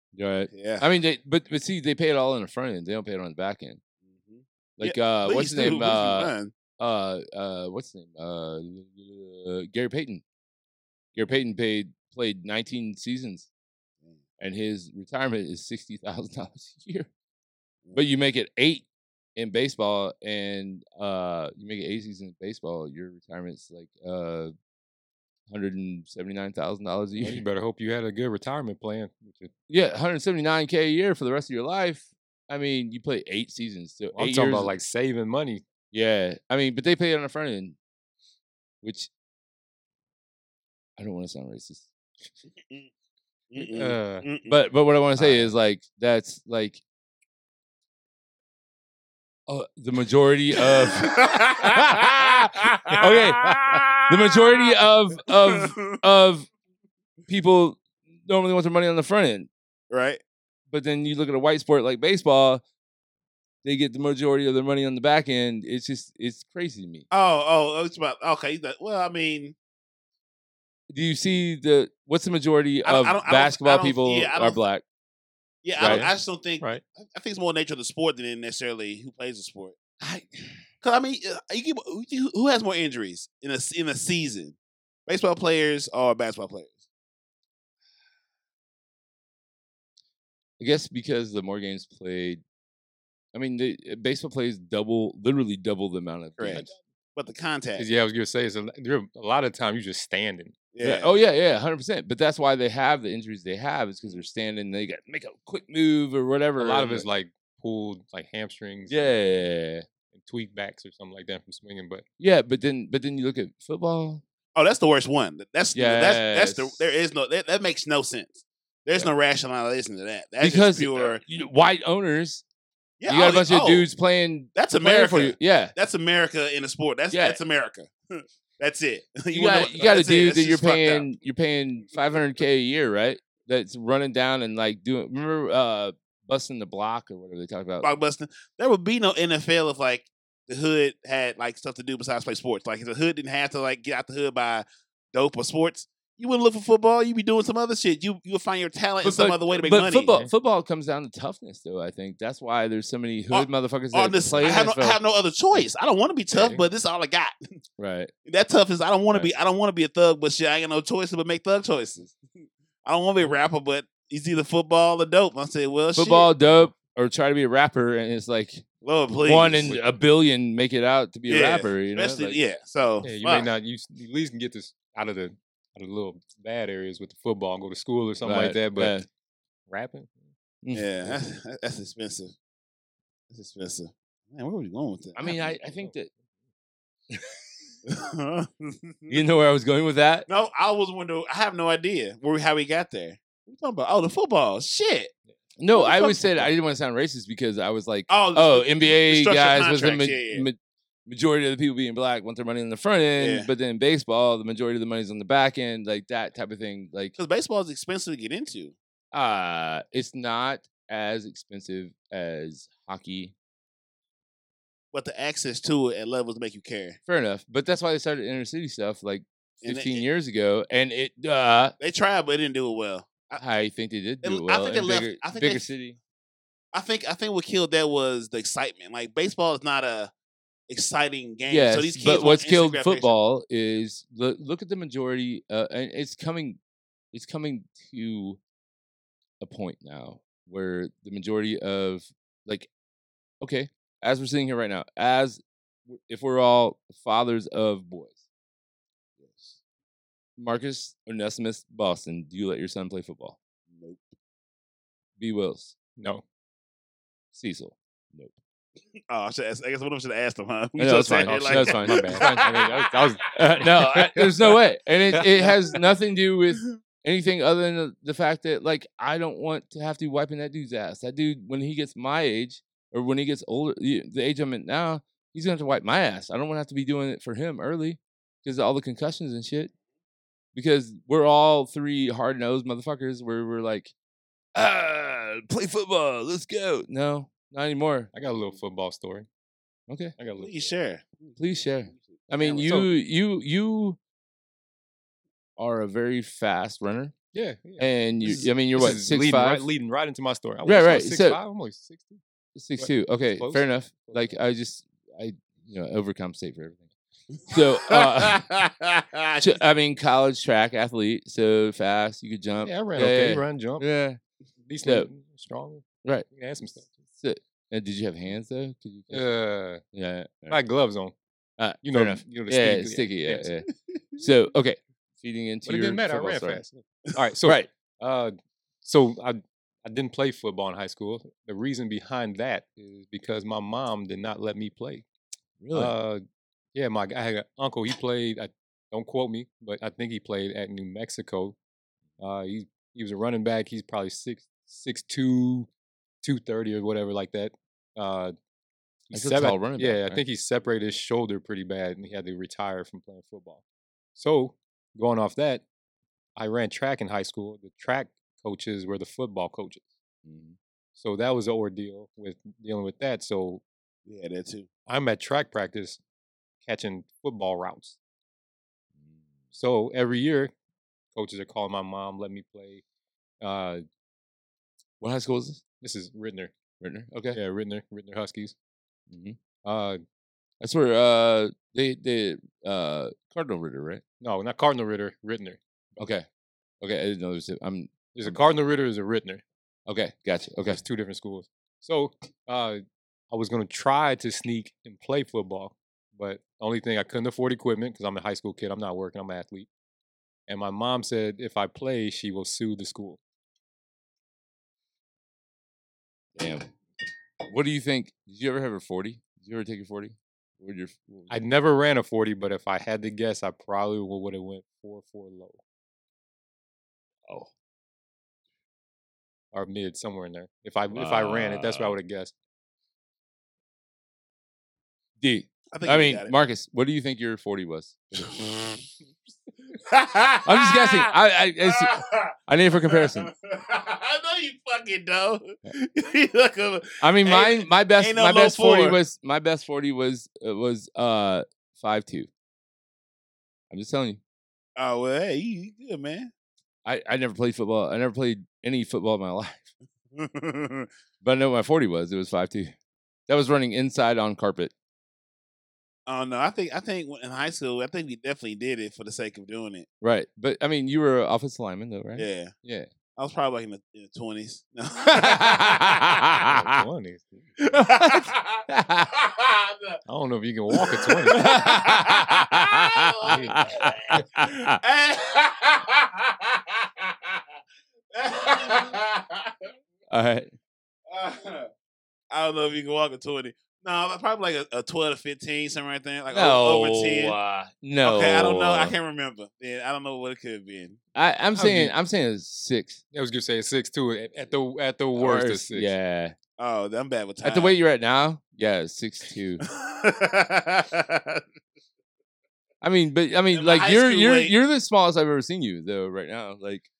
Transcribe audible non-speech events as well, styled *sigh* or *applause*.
All right. Yeah. I mean, they but but see, they pay it all on the front end. They don't pay it on the back end. Like uh, Please what's his do, mm-hmm. name? what you Uh, done? uh, uh, what's his name? Uh, Gary Payton. Gary Payton paid played 19 seasons, *laughs* and his retirement is sixty thousand *laughs* dollars a year. But you make it eight in baseball, and uh, you make it eight seasons in baseball. Your retirement's like uh, hundred and seventy nine thousand dollars a Well, you year. better hope you had a good retirement plan. which is- Yeah, hundred seventy nine k a year for the rest of your life. I mean, you play eight seasons. So I'm eight talking years about is- like saving money. Yeah, I mean, but they pay it on the front end, which I don't want to sound racist, Mm, Mm-mm. Uh, Mm-mm. but but what I want to say Uh, is like that's like uh, the majority of *laughs* okay, the majority of of of people normally want their money on the front end, right, but then you look at a white sport like baseball. They get the majority of their money on the back end. It's just it's crazy to me. oh, oh, it's about okay. he's like, well, I mean, do you see the what's the majority I don't- of I don't- I don't- I basketball don't- people yeah, I are don't- black? yeah, I, don't, Right. I just don't think. Right. I I think it's more nature of the sport than it necessarily who plays the sport. I, Because I *sighs* mean, uh, you keep, who- who- who has more injuries in a s- in a season? Baseball players or basketball players? I guess because the more games played, I mean, they, eh, baseball plays double, literally double the amount of Correct. games. But the contact. 'Cause, yeah, I was gonna say it's a, you're, a lot of time you just standing. Yeah. Oh yeah, yeah, hundred percent. But that's why they have the injuries they have is because they're standing. They got to make a quick move or whatever. A lot of and it's like pulled like hamstrings, yeah, and tweak backs or something like that from swinging. But yeah. But then, but then you look at football. Oh, that's the worst one. Th- That's that's that's the Yes. there is no that, that makes no sense. There's no rationalization to that. That's because eh, just pure. you know, white owners, Yeah, you got all a bunch these- of oh, dudes playing. That's playing America. for you. Yeah, That's America in a sport. That's Yeah. that's America. *laughs* that's it. *laughs* wanna know you, got what- you got a that's it. dude That's that you're just fucked up. paying you're paying 500k a year, right? That's running down and like doing. Remember, uh, busting the block or whatever they talk about. blockbuster. There would be no NFL if like the hood had like stuff to do besides play sports. Like if the hood didn't have to like get out the hood by dope or sports, you wouldn't look for football. You'd be doing some other shit. You you would find your talent in But- some but- other way to make but money. football, football comes down to toughness, though. I think that's why there's so many hood On- motherfuckers Uh, On that this, play I have, no, I NFL. have no other choice. I don't want to be tough, Okay. but this is all I got. right? That toughness, I don't want Right. to be. I don't want to be a thug, but shit, I ain't got no choices but make thug choices. *laughs* I don't want to be a rapper, but it's either football or dope. I said, well, Football, shit. dope, or try to be a rapper, and it's like Lord, please. one in a billion make it out to be a Yeah, rapper. You know, Especially- Like, yeah. So yeah, you fuck. may not. You, s- you at least can get this out of the out of the little bad areas with the football, and go to school or something right, like that. But yeah. rapping, *laughs* Yeah, that's, that's expensive. That's expensive. Man, where were you going with that? *laughs* I mean, I, I think that I you know where I was going with that. no, I was wondering. I have no idea where we, how we got there. What you talking about? Oh, the football. Shit. No, What the I fuck- always said I didn't want to sound racist because I was like, Oh, the- oh, the NBA structured guys was the ma- contracts, yeah, yeah. ma- majority of the people being black want their money on the front end, Yeah. but then baseball, the majority of the money's on the back end, like that type of thing. Like, Because baseball is expensive to get into. uh, it's not as expensive as hockey. But the access to it at levels make you care. Fair enough, but that's why they started inner city stuff like And it- 15 it- years ago, and it. Uh, They tried, but they didn't do it well. I think they did It- do I it well. think in it left- bigger, I think bigger they- city. I think I think what killed that was the excitement. Like baseball is not a exciting game. Yes, so these kids but want what's instant killed gratification. football is look, look at the majority, uh, and it's coming, it's coming to a point now where the majority of like, okay, as we're sitting here right now, as w- if we're all fathers of boys, Marcus Onesimus Boston, do you let your son play football? Nope. B. Wills, no, Cecil, nope. *laughs* Oh, I, should ask, I guess one of them should have asked them, huh? *laughs* We No, just that's fine. sat here Oh, like- that's fine. my bad. I mean, that *laughs* was, Uh, no, I, there's no way, and it, it has nothing to do with anything other than the, the fact that like I don't want to have to be wiping that dude's ass. That dude, when he gets my age or when he gets older, the the age I'm at now, he's gonna have to wipe my ass. I don't want to have to be doing it for him early because all the concussions and shit. Because we're all three hard nosed motherfuckers where we're like, ah, play football, let's go. No, not anymore. I got a little football story. Okay, I got a little. Please share. please share. I mean, Yeah, you so- you you are a very fast runner, Yeah, yeah. and This is- you. I mean, you're This what is six leading five, right, leading right into my story. I Right, was right, Six so- five. I'm only sixty. six two. Okay, Close. fair enough. Close. Like I just I you know overcompensate for everything. *laughs* So uh, ch- I mean, college track athlete, so fast you could *laughs* jump. Uh, Yeah, I ran okay. yeah. Run, jump, Yeah. decent, Yep. strong. Right. You had some stuff. So- and did you have hands though? Could you catch- Uh, yeah. yeah. my gloves on. Uh, You fair know, enough. you know the yeah, sticky- sticky. Yeah, yes. yeah. *laughs* So okay, feeding into But it your didn't matter. I football ran story. fast. All right. So right. Uh, so I I didn't play football in high school. The reason behind that is because my mom did not let me play. Really? Uh, yeah, my I had an uncle. He played. I, don't quote me, but I think he played at New Mexico. Uh, he he was a running back. He's probably six six two, two thirty or whatever like that. Uh, he That's a sep- tall running back, yeah, I right? think he separated his shoulder pretty bad, and he had to retire from playing football. So going off that, I ran track in high school. The track coaches were the football coaches. Mhm. So that was an ordeal with dealing with that. So yeah, that too. I'm at track practice catching football routes. Mm. So every year, coaches are calling my mom, let me play. Uh, What high school is this? this is Rittner. Rittner. Okay. Yeah, Rittner, Rittner Huskies. Mhm. Uh, That's where uh they they uh Cardinal Ritter, right? no, not Cardinal Ritter, Rittner. Okay. Okay, I didn't know there's a I'm There's a Mhm. Cardinal Ritter, there's a Rittner. okay, gotcha. Okay. There's two different schools. So uh, I was going to try to sneak and play football, but the only thing I couldn't afford equipment because I'm a high school kid. I'm not working. I'm an athlete. And my mom said if I play, she will sue the school. Damn. What do you think? Did you ever have a forty? Did you ever take a forty? What would your what would I never ran a 40, but if I had to guess, I probably would have went 4 4 low. Oh. Or mid, somewhere in there. If I if I ran it, that's what I Wow. would have guessed. D? I think I you mean, got it. Marcus, what do you think your forty was? I'm just guessing. Ah! I I, *laughs* it's, I need it for comparison. Eh. I know you fucking know. *laughs* you look a- I mean, my Ain't- my best ain't no my low best forty four. was my best forty was uh, was uh five two. I'm just telling you. oh well, hey, you you good man? I, I never played football. I never played any football in my *laughs* life. *laughs* But I know what my forty was. It was five two. That was running inside on carpet. oh no, I think I think when- in high school, I think we definitely did it for the sake of doing it. Right. But I mean, you were an offensive lineman though, right? Yeah, Yeah. I was probably like in the- in the twenties. *laughs* No. Oh, Ah. 20. *laughs* I I don't know if you can walk at *laughs* 20. *laughs* All right. don't know if you can walk a twenty. No, probably like a, a twelve to fifteen, something right there, like o- No. over ten. uh, no. Okay, I don't know. I can't remember. Yeah, I don't know what it could have been. I, I'm How saying you- I'm saying it's six. I was gonna say a six too. At, at the at the worst, a Worst, six. *laughs* Yeah. Oh, I'm bad with time. At the weight you're at now, yeah, six two. *laughs* I mean, but I mean, At my like high you're school you're weight. you're the smallest I've ever seen you though. Right now, like